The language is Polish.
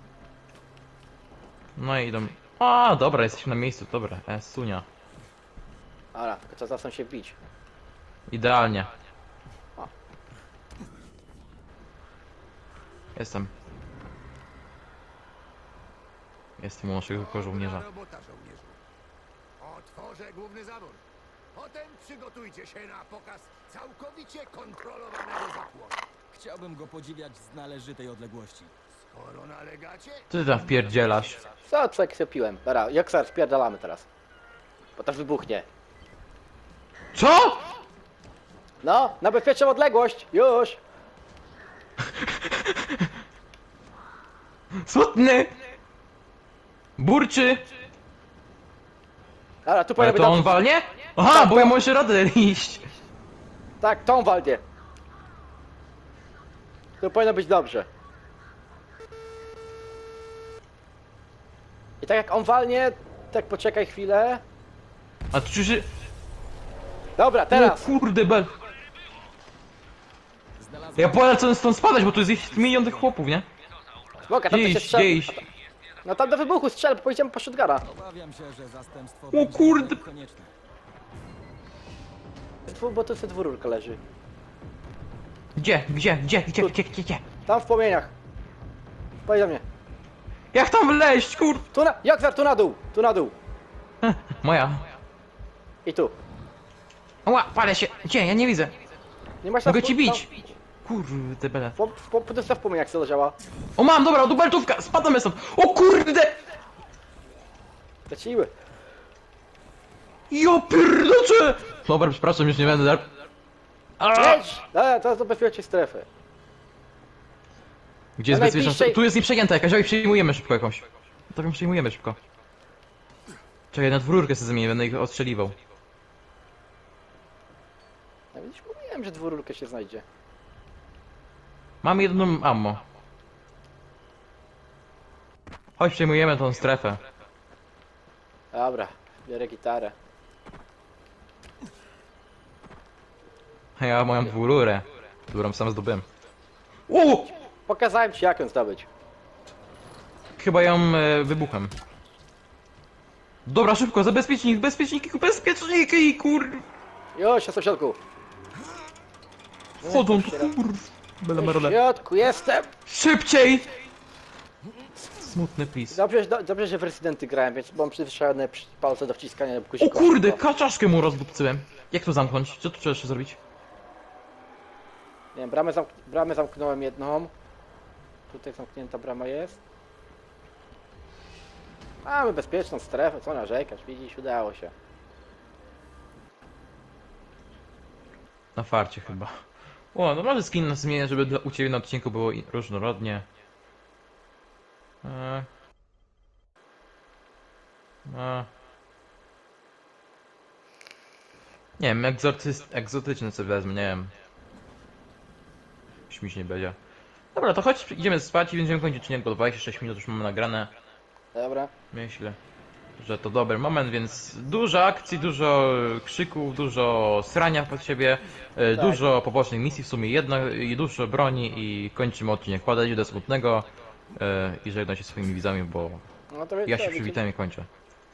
No i idą... A, dobra, jesteśmy na miejscu, dobra. E, sunia. Dobra, tylko trzeba zacząć się bić. Idealnie. O. Jestem. Jestem u naszego żołnierza. Robota, żołnierzu. Otworzę główny zawór. Potem przygotujcie się na pokaz całkowicie kontrolowanego zapłonu. Chciałbym go podziwiać z należytej odległości. Co ty tam wpierdzielasz? Co, co jak sypiłem? Dobra, Joksar, spierdalamy teraz. Bo to wybuchnie. Co? No, na bezpieczną odległość, już! Smutny! Burczy! Dobra, tu Ale powinno być to on dobrze. walnie? Aha, Tak, bo to- ja muszę radę iść. Tak, tą walnie. Tu powinno być dobrze. Tak jak on walnie, tak poczekaj chwilę. A tu czy... Dobra, O teraz! kurde, bel... Ja polecę stąd spadać, bo tu jest ich milion tych chłopów, nie? Boga, tam Gdzie się iść, strzel... gdzie iść? No tam do wybuchu strzel, pojedziemy po shotguna. Obawiam się, że zastępstwo O będzie kurde. konieczne. Dwu- Bo tu sobie dwururka leży. Gdzie, gdzie, gdzie, gdzie, gdzie, gdzie, gdzie? Tam w płomieniach. Pojedź do mnie. Jak tam wleźć, kur... Tu na... Joksar, tu na dół! Tu na dół! Moja. I tu. Ła, palę się. Gdzie? Ja nie widzę. Nie masz tam Mogę ci bić. Kurde, bele. Po, po, po, w płomieniach co leżała. O, mam, dobra, dubeltówka, spadamy stąd. O kurde! Lecimy. Jo pierdocze! Dobra, przepraszam, już nie będę. A! Jedź! Dobra, teraz do bezpiecznej strefy. Gdzie jest Na bezpieczna? najbliższej- Tu jest nieprzejęta jakaś, oj, przyjmujemy szybko jakąś. To ją przyjmujemy szybko. Czekaj, na dwururkę sobie zamienię, będę ich ostrzeliwał. Ja już mówiłem, że dwururkę się znajdzie. Mam jedną ammo. Chodź, przejmujemy tą strefę. Dobra, biorę gitarę. A ja moją dwururę, którą sam zdobyłem. U! Pokazałem ci jak ją zdobyć. Chyba ją e, wybuchem. Dobra, szybko, zabezpiecznik, bezpieczniki, bezpieczniki, kur... Już, jestem w środku. Chodzą tu, kur... Bele W środku jestem! Szybciej! Smutny plis. Dobrze, do, dobrze, że w Rezydenty grałem, więc byłem przyzwyczajony przy palce do wciskania O guzików. kurde, kaczaszkę mu rozbudcyłem. Jak to zamknąć? Co tu trzeba jeszcze zrobić? Nie wiem, bramę, zamk bramę zamknąłem jedną. Tutaj zamknięta brama jest. Mamy bezpieczną strefę, co narzekać, widzisz, udało się. Na farcie chyba. O, no może skin zmienię, żeby dla, u Ciebie na odcinku było różnorodnie. Eee. Eee. Nie wiem, egzotyczny sobie wezmę, nie wiem. Śmiś nie będzie. Dobra, to chodź, idziemy spać i będziemy kończyć odcinek, bo 26 minut już mamy nagrane. Dobra. Myślę, że to dobry moment, więc dużo akcji, dużo krzyków, dużo srania pod siebie, e, Tak. dużo pobocznych misji, w sumie jedna i dużo broni i kończymy odcinek. Kładę do smutnego e, i żegnam się swoimi widzami, bo No to ja się przywitam i kończę.